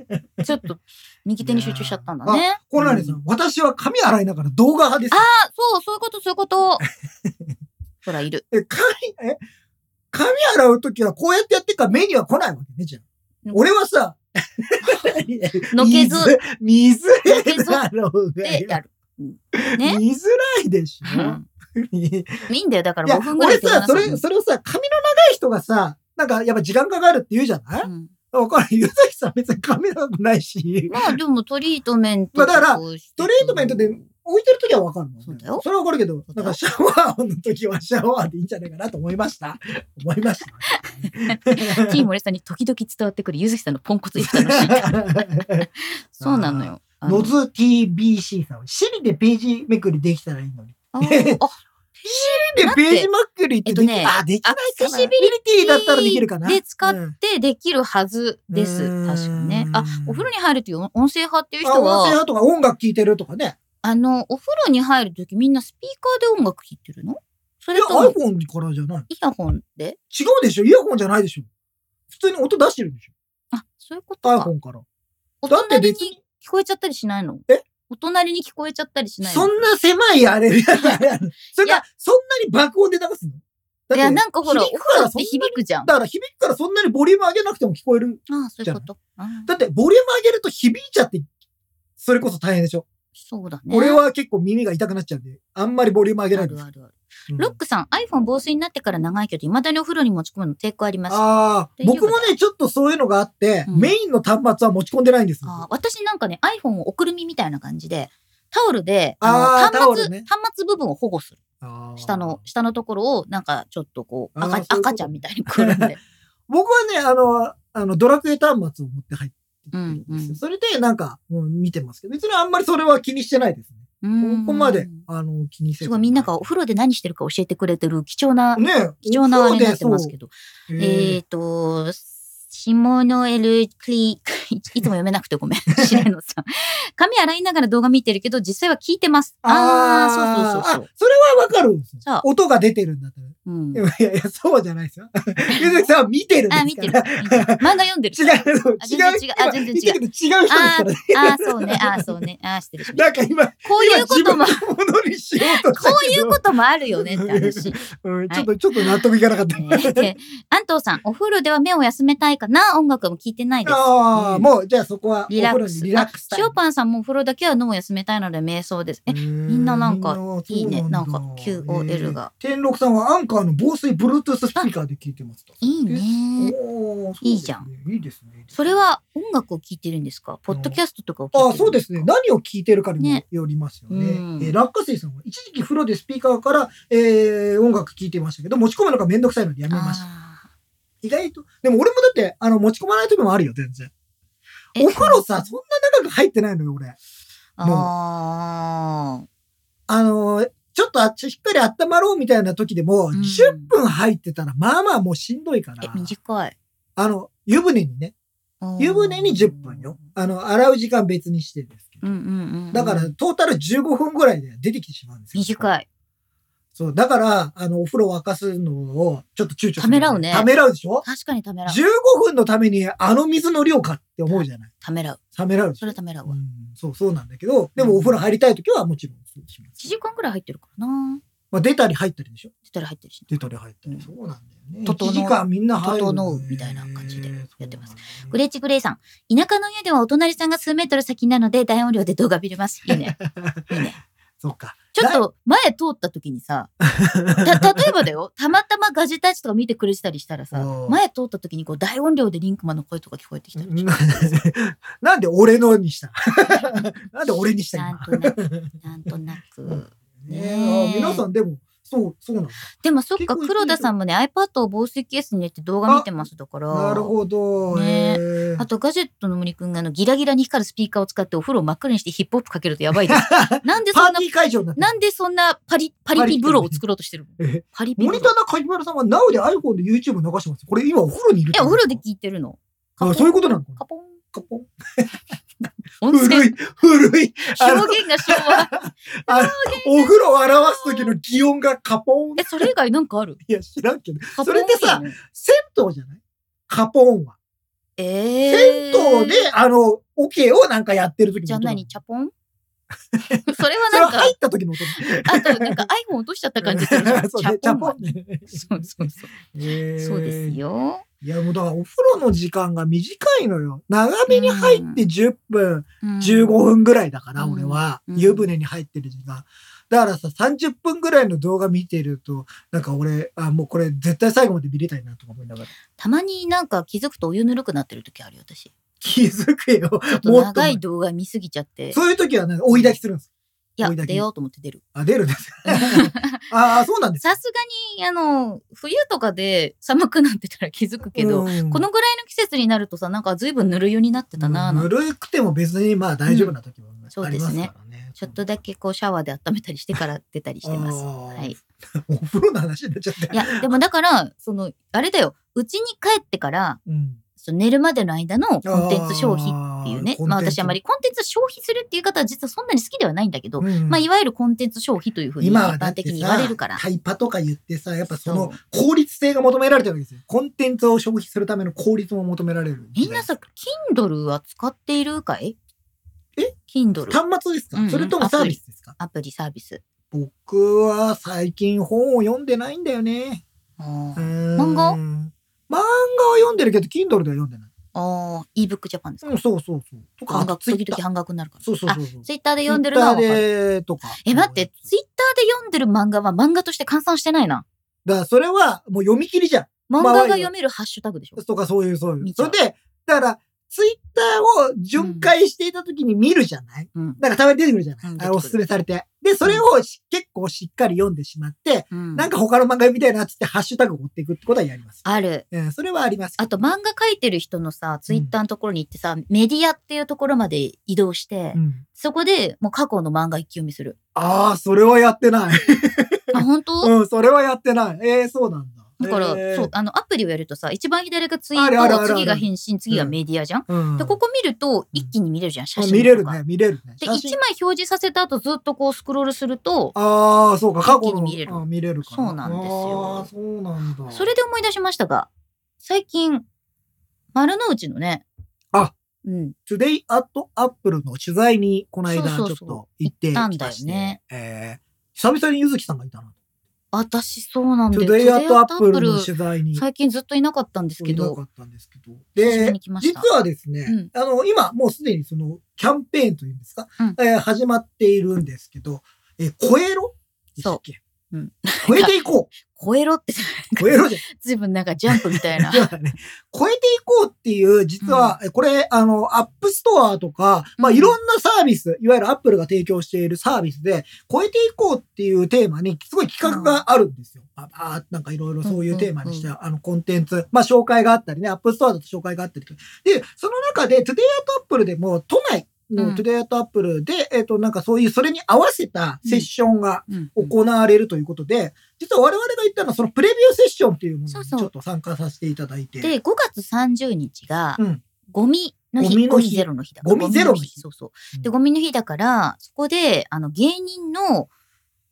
ちょっと右手に集中しちゃったんだいね。コナネさ、うん私は髪洗いながら動画派です。あ、そう、そういうこと、そういうこと。ほら、いる。え、髪、え、髪洗うときはこうやってやってっから目には来ないわけね、じゃん。俺はさ、 のけずっ水、水のけずだろうがてやる。ね見づらいでしうょんいいいんだよ、だからや5分、ぐらい俺でごめんな、さそさいれ、それをさ、髪の長い人がさ、なんかやっぱ時間かかるって言うじゃないうんわかる。ゆずきさん別に髪長くないし。まあ、でもトリートメント。まあだからトリトレートメントで置いてるときはわかるもん、そうだよそれはわかるけどそ、うだなんよかシャワーのときはシャワーでいいんじゃないかなと思いました。思いました。ティーモレさんに時々伝わってくるゆずきさんのポンコツ一家の シ ーンそうなのよ。あのノズ TBC さん。シリでページめくりできたらいいのに。あーあシリでページめくりっえてでき、っとねあ、できないかな。アクセシビリティだったらできるかな。で使っうんてできるはずです。うん確かね。あ、お風呂に入るという音声派っていうあ人音声は、派とか音楽聴いてるとかね。あの、お風呂に入るときみんなスピーカーで音楽聴いてるのそいれや、とも iPhone からじゃない。イヤホンで違うでしょイヤホンじゃないでしょ普通に音出してるでしあ、そういうことょか。 ?iPhone から。おだって隣別にに聞こえちゃったりしないのえお隣に聞こえちゃったりしないそのんな狭いあれ、あれあれそれいやか、そんなに爆音で流すのだっていや、なんかほら、お響く風か呂らっそてんなに響くじゃん。あだから響くからそんなにボリューム上げなくても聞こえる。あ、そういうこと。うんだって、ボリューム上げると響いちゃって、それこそ大変でしょ、そうだね。俺は結構耳が痛くなっちゃうんで、あんまりボリューム上げなあいです。るあるある。うんロックさん、iPhone 防水になってから長いけど、未だにお風呂に持ち込むの抵抗あります。あああ大、丈夫僕もね、ちょっとそういうのがあって、うんメインの端末は持ち込んでないんですよ。あ私なんかね、iPhone をおくるみみたいな感じで、タオルで、あのータオ端末、ルね端末部分を保護する。あー下の、下のところを、なんか、ちょっとこう、あーそう赤いうこと赤ちゃんみたいにくるん で。僕はね、あの、あの、ドラクエ端末を持って入ってるんですよ。うんうんそれで、なんか、もう見てますけど、別にあんまりそれは気にしてないですね。ここまうでん、あの、気にせず。すごい、みんながお風呂で何してるか教えてくれてる貴重な、ねえ、貴重なあれになってますそうけでど。そうええっ、と、シモノエル・クリーいつも読めなくて ごめん。白野さん。髪洗いながら動画見てるけど、実際は聞いてます。ああー、そうそうそうそうあ。、それはわかるんですそうよ。音が出てるんだったら。うんい、やいや、そうじゃないで すよ。ゆずきさんは見てるんですから。あ、見てる。見てる漫画読んでる。違う、そうあ違全然う違う人。あ全然違う今言ってるけど違う人ですからね。ああ、そうね。ああ、そうね。ああ、失礼しましなんか今、た。こう今いうこ自と分もの、ものにしようとしたけど。こういうこともあるよねって話。ねうんちょっと、ちょっと納得いかなかった。で安藤さん、お風呂では目を休めたいかな音楽も聞いてないです。あうあ、んもう、じゃあそこは、おリラッ風呂クにス。リラックスあショパンさんもお風呂だけは脳を休めたいので瞑想です。え、みんななんか、そういいねだなんか QOL が。えー天禄さんはアンカーの防水 Bluetooth スピーカーで聞いてますと。いいね。おーいいじゃん。そうですねいいですね。それは音楽を聴いてるんですかポッドキャストとかを聞いてるあそうですね。何を聞いてるかにもねよりますようんね。えー落花生さんは一時期風呂でスピーカーから、えー音楽聞いてましたけど、持ち込むのがめんどくさいのでやめました。あ意外と。でも俺もだって、あの、持ち込まない時もあるよ、全然。ーえお風呂さ、そんな長く入ってないのよ、俺。あーあのーちょっとあっちしっかり温まろうみたいな時でも、うん10分入ってたら、まあまあもうしんどいかえら、、短い。あの、湯船にね、あー湯船に10分よ。。あの、洗う時間別にしてですけどうんうんうんうん。だから、トータル15分ぐらいで出てきてしまうんですよ。短い。そう、だから、あの、お風呂沸かすのを、ちょっと躊躇するためらうねためらうでしょ確かにためらう。 ?15 分のために、あの水の量かって思うじゃない。ためらう。ためらうでしそょれためらううわ。ん、そう、そうなんだけど、でもお風呂入りたい時はもちろんそうしま1す。時間くらい入ってるからな。まあ、出たり入ったりでしょ出たら入ってるしね。出たり入ったうんり。そうなんだよね。整う1時間みんな入る、ね。整うみたいな感じでやってますそうなんだよね。グレッチグレイさん。田舎の家ではお隣さんが数メートル先なので大音量で動画見れます。いい ね。いいね。そうか。ちょっと前通った時にさ、た、例えばだよ、たまたまガジェタッチとか見てくれてたりしたらさう、ん前通った時にこう大音量でリンクマンの声とか聞こえてきたりして。 なんで俺のにした なんで俺にしたなんと今。なく、なんとなく。ねねええ。皆さんでも、そう、そうなんだ。でもそっか、結構黒田さんもね、iPad を防水ケースに入れて動画見てますだから。なるほど。ねええーあと、ガジェットの森くんがあのギラギラに光るスピーカーを使ってお風呂を真っ暗にしてヒップホップかけるとやば いです。なんでパそんーなティ、ー会場になってる なんでそんなパリ、パリピブロを作ろうとしてるのえパリピモブロニ。ターの梶原さんは Now で iPhone で YouTube 流してます。これ今お風呂にいるってえ、おこと風呂で聞いてるのカポあンそういうことなのかなカポン。カポン温古泉。い、古い。あの表現が昭 和。お風呂を表す時の擬音がカポンえ、。それ以外なんかあるいや、知らんけど。カポそンいいれねでさ、銭湯じゃないカポンは。えー。銭湯で、あの、オケをなんかやってる時の音じゃあ何チャ ポンそれそれはなはんか、入った時の音。あとなんか iPhone 落としちゃった感じするじゃん。チ そうねチャャポポン。ンね。そうそうそう。そそうです。よ。いや、もうだからお風呂の時間が短いのよ。長めに入って10分、うん15分ぐらいだから、うん俺は。うん湯船に入ってる時間。だからさ、30分ぐらいの動画見てると、なんか俺、あ、もうこれ絶対最後まで見れたいなとか思いなが ら。たまになんか気づくとお湯ぬるくなってる時あるよ、私。気づくよ。ちょっともっと長い動画見すぎちゃって。いそういう時はね、追い抱きするんです。や、多いだけ出ようと思って出る。あ、出るん です。ああ、そうなんです。さすがに、あの、冬とかで寒くなってたら気づくけど、うんこのぐらいの季節になるとさ、なんか随分ぬる湯になってたな、うんぬるくても別にまあ大丈夫な時もそうあでりますすねからね。ちょっとだけこうシャワーで温めたりしてから出たりしてます。はい。 お風呂の話になっちゃって。いや、でもだから、その、あれだよ、うちに帰ってから、うんその寝るまでの間のコンテンツ消費っっていうねあ。ーまあコンテンツ私あまりコンテンツ消費するっていう方は実はそんなに好きではないんだけど、うんまあいわゆるコンテンツ消費というふうに一今はだ般って的に言われるからさ、。タイパとか言ってさ、やっぱそのそ効率性が求められてるわけですよ。コンテンツを消費するための効率も求められる。みんなさ、Kindle は使っているかいえ ?Kindle。端末ですか、うんそれともサービスですかアプリサービス。僕は最近本を読んでないんだよね。あうーーん漫画漫画は読んでるけど、Kindle では読んでない。あー、ebook Japan ですかうん、そうそうそう。とか、半額、時 Twitter 々半額になるから。そうそうそうそう。ツイッターで読んでるのはわかる。 Twitter でとか。え、待って、ツイッターで読んでる漫画は漫画として換算してないな。だからそれはもう読み切りじゃん。漫画が読めるハッシュタグでしょ。とかそういう、そうい見う。ちゃそうれで、だから、ツイッターを巡回していた時に見るじゃない、うんなんかたまに出てくるじゃなうんい、あ出てくのるおすすめされて。で、それをし結構しっかり読んでしまって、うんなんか他の漫画みたいなっつってハッシュタグを追っていくってことはやります。ある。うん、それはありますけあど。と漫画描いてる人のさ、ツイッターのところに行ってさ、メディアっていうところまで移動して、うんそこでもう過去の漫画一気読みす る。ああ、それはやってない。あ、本当、うん、それはやって ない。ええそうなんだ。だから、えーそう、。あの、アプリをやるとさ、一番左がツイあるあるあるーあト、る次が返信、次がメディアじゃん、うん、で、ここ見ると、一気に見れるじゃん、写真とか。見れるね、見れるね。で、1写真枚表示させた後、ずっとこうスクロールすると、ああ、そうか、過去の。一気に見れるあー見れるから。そうなんですよああ、そうなんだ。それで思い出しましたが、最近、丸の内のね、あうん、 Today at Apple の取材にこの間ちそうそょっうそうと行って行ったんきだよまして、ねえー久々にゆずきさんがいたな。私そうなんです。 Today at Apple の Today at 取材に Apple 最近ずっといなかったんですけいなかど、ったんですけど。久しぶりでに、来ました実はですね、あの、今もうすでにそのキャンペーンというんですか、うんえー始まっているんですけど、えー超えろでしたっけそううん超えていこ超えろって、う超えろじゃん随分なんかジャンプみたいな。そうだね。超えていこうっていう、実は、これ、あの、アップストアとか、まあ、うんいろんなサービス、いわゆるアップルが提供しているサービスで、超えていこうっていうテーマに、すごい企画があるんですよ。ああ、なんかいろいろそういうテーマにして、うあの、コンテンツ、まあ、紹介があったりね、アップストアだと紹介があったりとかで、その中で、トゥデイアットアップルでも、都内、うのんトゥデイアットアップルで、えっ、と、なんかそういう、それに合わせたセッションがうん行われるということで、実は我々が言ったのはそのプレビューセッションっていうものそうにちそうょっと参加させていただいて。で、5月30日がうん、ゴミの日、ゴミゴの日ミゼロの日だから。ゴミゼロの日そうそうう。んで、ゴミの日だから、そこで、あの、芸人の、